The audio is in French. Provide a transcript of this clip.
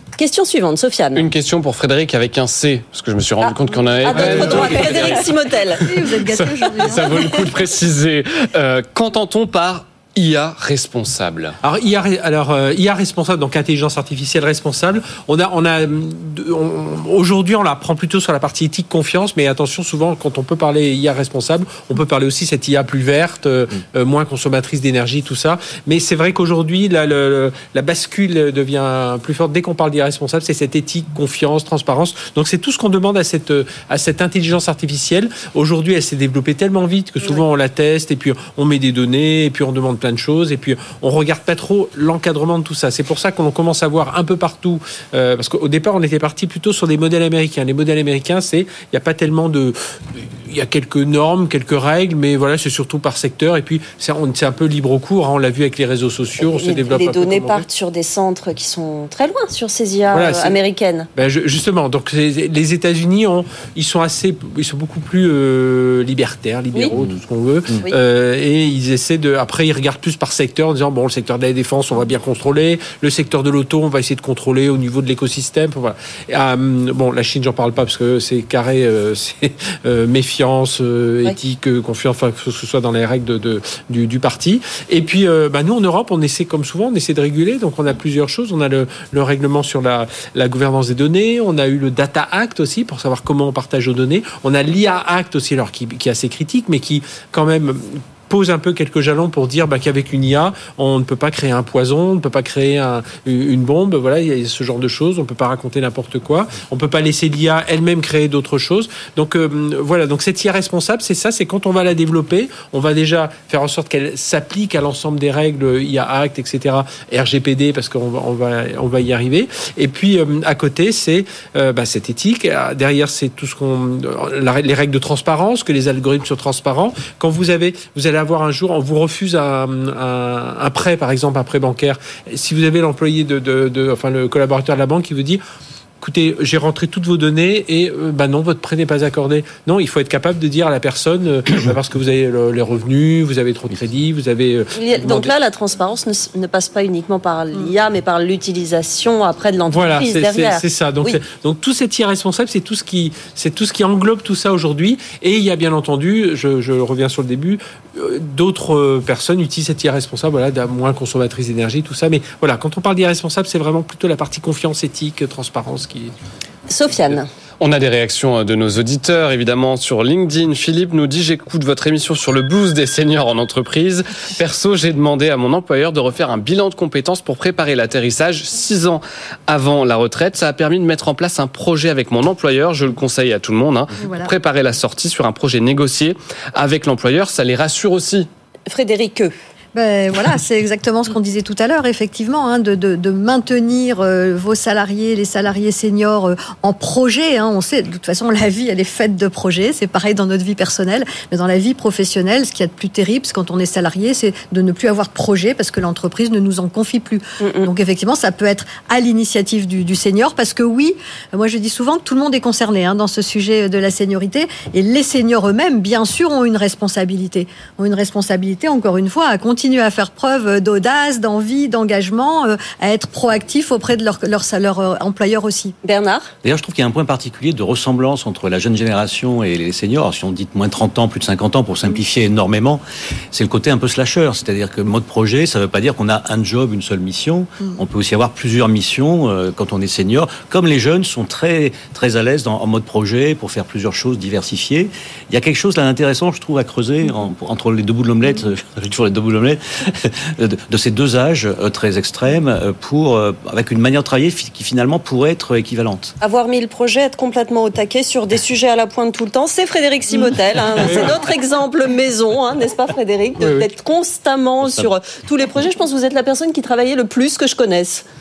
Question suivante, Sofiane. Une question pour Frédéric avec un C, parce que je me suis rendu Ah, compte qu'on avait. À votre droite, Frédéric Simotel. Vous êtes gâtés aujourd'hui. hein. Ça vaut le coup de préciser. Euh, Qu'entend-on par IA responsable Alors, IA, alors euh, IA responsable, donc intelligence artificielle responsable. On a, on a, aujourd'hui, on la prend plutôt sur la partie éthique, confiance, mais attention, souvent, quand on peut parler IA responsable, on peut parler aussi cette IA plus verte, euh, euh, moins consommatrice d'énergie, tout ça. Mais c'est vrai qu'aujourd'hui, la, le- le- la bascule devient plus forte. Dès qu'on parle d'IA responsable, c'est cette éthique, confiance, transparence. Donc, c'est tout ce qu'on demande à cette, euh, à cette intelligence artificielle. Aujourd'hui, elle s'est développée tellement vite que souvent on la teste et puis on met des données et puis on demande plein de choses et puis on regarde pas trop l'encadrement de tout ça. C'est pour ça qu'on commence à voir un peu partout euh, parce qu'au départ on était parti plutôt sur des modèles américains. Les modèles américains, c'est il y a pas tellement de il y a quelques normes, quelques règles, mais voilà, c'est surtout par secteur et puis c'est un peu libre au cours. hein. on l'a vu avec les réseaux sociaux, on se Les, développe. les données partent sur des centres qui sont très loin sur ces IA Voilà, euh, américaines. Ben, je- justement, donc les États-Unis, ils sont assez, ils sont beaucoup plus euh, libertaires, libéraux, tout ce qu'on veut, Oui. Euh, et ils essaient de. Après, ils regardent plus par secteur, en disant bon, le secteur de la défense, on va bien contrôler, le secteur de l'auto, on va essayer de contrôler au niveau de l'écosystème. Voilà. Et, euh, bon, la Chine, j'en parle pas parce que c'est carré, c'est euh, méfiance, euh, Ouais. éthique, euh, confiance, enfin que ce soit dans les règles de, de- du, du parti. Et puis, euh, bah, nous en Europe, on essaie comme souvent, on essaie de réguler. Donc, on a plusieurs choses. On a le, le règlement sur la, la gouvernance des données. On a eu le Data Act aussi pour savoir comment on partage nos données. On a l'IA Act aussi, alors qui, qui est assez critique, mais qui quand même pose un peu quelques jalons pour dire bah, qu'avec une IA, on ne peut pas créer un poison, on ne peut pas créer une bombe. Voilà, il y a ce genre de choses. On ne peut pas raconter n'importe quoi. On ne peut pas laisser l'IA elle-même créer d'autres choses. Donc euh, voilà, donc cette IA responsable, c'est ça, c'est quand on va la développer, on va déjà faire en sorte qu'elle s'applique à l'ensemble des règles IA Act, etc., RGPD, parce qu'on va, y arriver. Et puis euh, à côté, c'est euh, bah, cette éthique. Derrière, c'est tout ce qu'on, les règles de transparence, que les algorithmes soient transparents. Quand vous avez, vous allez avoir un jour, on vous refuse un, prêt, par exemple, un prêt bancaire. Si vous avez l'employé de, de, de, enfin le collaborateur de la banque qui vous dit écoutez, j'ai rentré toutes vos données et euh, bah non, votre prêt n'est pas accordé. Non, il faut être capable de dire à la personne, euh, bah, parce que vous avez les revenus, vous avez trop de crédit, vous avez... Euh, donc là, la transparence ne, passe pas uniquement par l'IA, mais par l'utilisation après de l'entreprise voilà, derrière. c'est ça. Donc, donc tout cet irresponsable, c'est tout ce qui, c'est tout ce qui englobe tout ça aujourd'hui. Et il y a bien entendu, je, je reviens sur le début, d'autres personnes utilisent cet irresponsable, voilà, moins consommatrice d'énergie, tout ça. Mais voilà, quand on parle d'irresponsable, c'est vraiment plutôt la partie confiance éthique, transparence Sofiane. On a des réactions de nos auditeurs, évidemment, sur LinkedIn. Philippe nous dit, j'écoute votre émission sur le boost des seniors en entreprise. Perso, j'ai demandé à mon employeur de refaire un bilan de compétences pour préparer l'atterrissage six ans avant la retraite. Ça a permis de mettre en place un projet avec mon employeur. Je le conseille à tout le monde. Hein. Préparer la sortie sur un projet négocié avec l'employeur, ça les rassure aussi. Frédéric ben, voilà, c'est exactement ce qu'on disait tout à l'heure, effectivement, hein, de, de, de, maintenir euh, vos salariés, les salariés seniors euh, en projet. Hein, on sait, de toute façon, la vie, elle est faite de projets. C'est pareil dans notre vie personnelle, mais dans la vie professionnelle, ce qui y a de plus terrible, quand on est salarié, c'est de ne plus avoir de projet parce que l'entreprise ne nous en confie plus. Donc, effectivement, ça peut être à l'initiative du, du, senior, parce que oui, moi je dis souvent que tout le monde est concerné hein, dans ce sujet de la seniorité, et les seniors eux-mêmes, bien sûr, ont une responsabilité, ont une responsabilité, encore une fois, à continuer continuer à faire preuve d'audace, d'envie, d'engagement, euh, à être proactif auprès de leur, leur, leur euh, employeur aussi. Bernard? D'ailleurs, je trouve qu'il y a un point particulier de ressemblance entre la jeune génération et les seniors. Si on dit moins de 30 ans, plus de 50 ans, pour simplifier énormément, c'est le côté un peu slasher. C'est-à-dire que mode projet, ça ne veut pas dire qu'on a un job, une seule mission. Mm. On peut aussi avoir plusieurs missions euh, quand on est senior. Comme les jeunes sont très, très à l'aise en mode projet pour faire plusieurs choses diversifiées. Il y a quelque chose d'intéressant, je trouve, à creuser entre les deux bouts de l'omelette. J'ai toujours les deux bouts de l'omelette de, ces deux âges euh, très extrêmes, euh, pour, euh, avec une manière de travailler qui finalement pourrait être équivalente. Avoir mis le projet, être complètement au taquet sur des sujets à la pointe tout le temps, c'est Frédéric Simotel. Hein. c'est notre exemple maison, hein, n'est-ce pas Frédéric, d'être constamment sur tous les projets. Je pense que vous êtes la personne qui travaillait le plus que je connaisse.